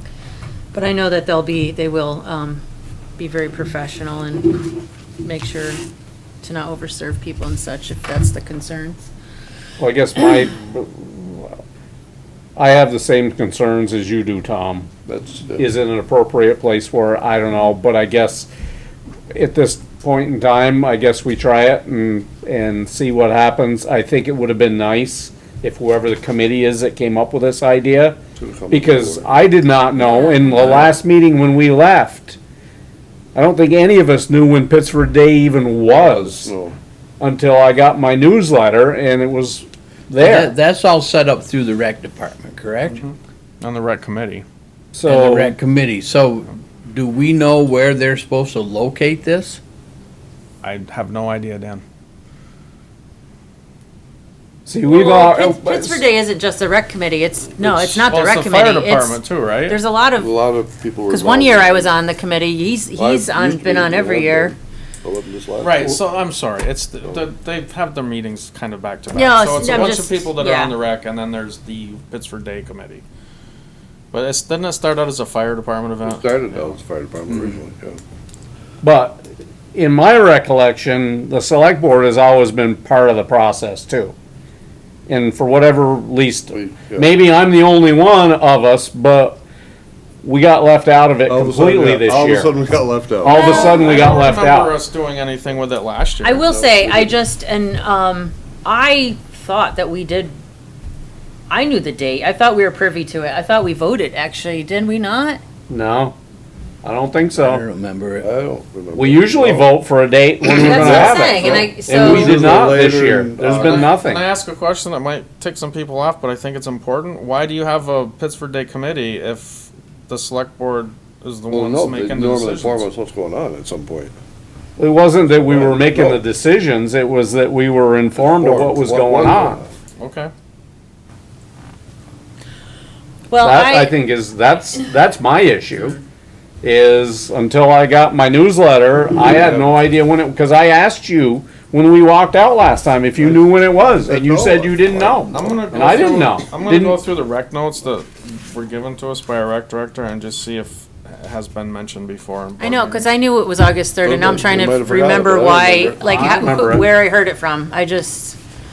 But I know that they'll be, they will um, be very professional and make sure to not overserve people and such, if that's the concern. Well, I guess my, I have the same concerns as you do, Tom. That's. Is it an appropriate place for, it? I don't know, but I guess at this point in time, I guess we try it and, and see what happens. I think it would have been nice if whoever the committee is that came up with this idea, To come because forward. I did not know in the last meeting when we left. I don't think any of us knew when Pittsford Day even was No, until I got my newsletter and it was there. That- That's all set up through the rec department, correct? And On the rec committee. So the rec committee. So do we know where they're supposed to locate this? I have no idea, Dan. see, we've uh, all Well, Pitts- Pittsburgh Day isn't just the rec committee, it's, no, it's not the Well, rec it's fire committee. department It's, too, right? there's a lot a of, lot of people were. because one year I was on the committee, he's, he's on, been on every year. Right, so I'm sorry, it's, the- the- they have their meetings kind of back to back. No, So it's a I'm bunch of just- people that are yeah. on the rec, and then there's the Pittsburgh Day Committee. But it's, didn't it start out as a fire department event? Started out as fire Mm-hmm. department originally, yeah. But in my recollection, the select board has always been part of the process too. And for whatever least, We- yeah. maybe I'm the only one of us, but we got left out of it All of a sudden, completely yeah, this All of a year. sudden, we got left out. All of a sudden, we I got don't left remember out. us doing anything with it last year. I will say, I just, and, um, I thought that we did, I knew the date, I thought we were privy to it, I thought we voted, actually, didn't we not? No, I don't think I so. don't remember I it. don't remember. We usually No. vote for a date when we're That's gonna what I'm have saying, it. and I, so. And we did not this Later year. in There's August. been nothing. Can I ask a question that might tick some people off, but I think it's important? Why do you have a Pittsburgh Day Committee if the select board is the Well, ones no, they making the normally inform decisions? us what's going on at some point. It wasn't that we were Right. making the decisions, it was that we were informed of what was going on. Okay. Well, That, I, I think is, that's, that's my issue, is until I got my newsletter, I had no idea when it, because I asked you when we walked out last time if you knew when it was, and you said you didn't know. I'm gonna go And I didn't through- know. I'm gonna Didn't- go through the rec notes that were given to us by our rec director and just see if it has been mentioned before. I know, because I knew it was August 3rd, and now I'm Okay, trying you to might have forgotten, but remember I why, remember. like, I remember how- it. where I heard it from. I just,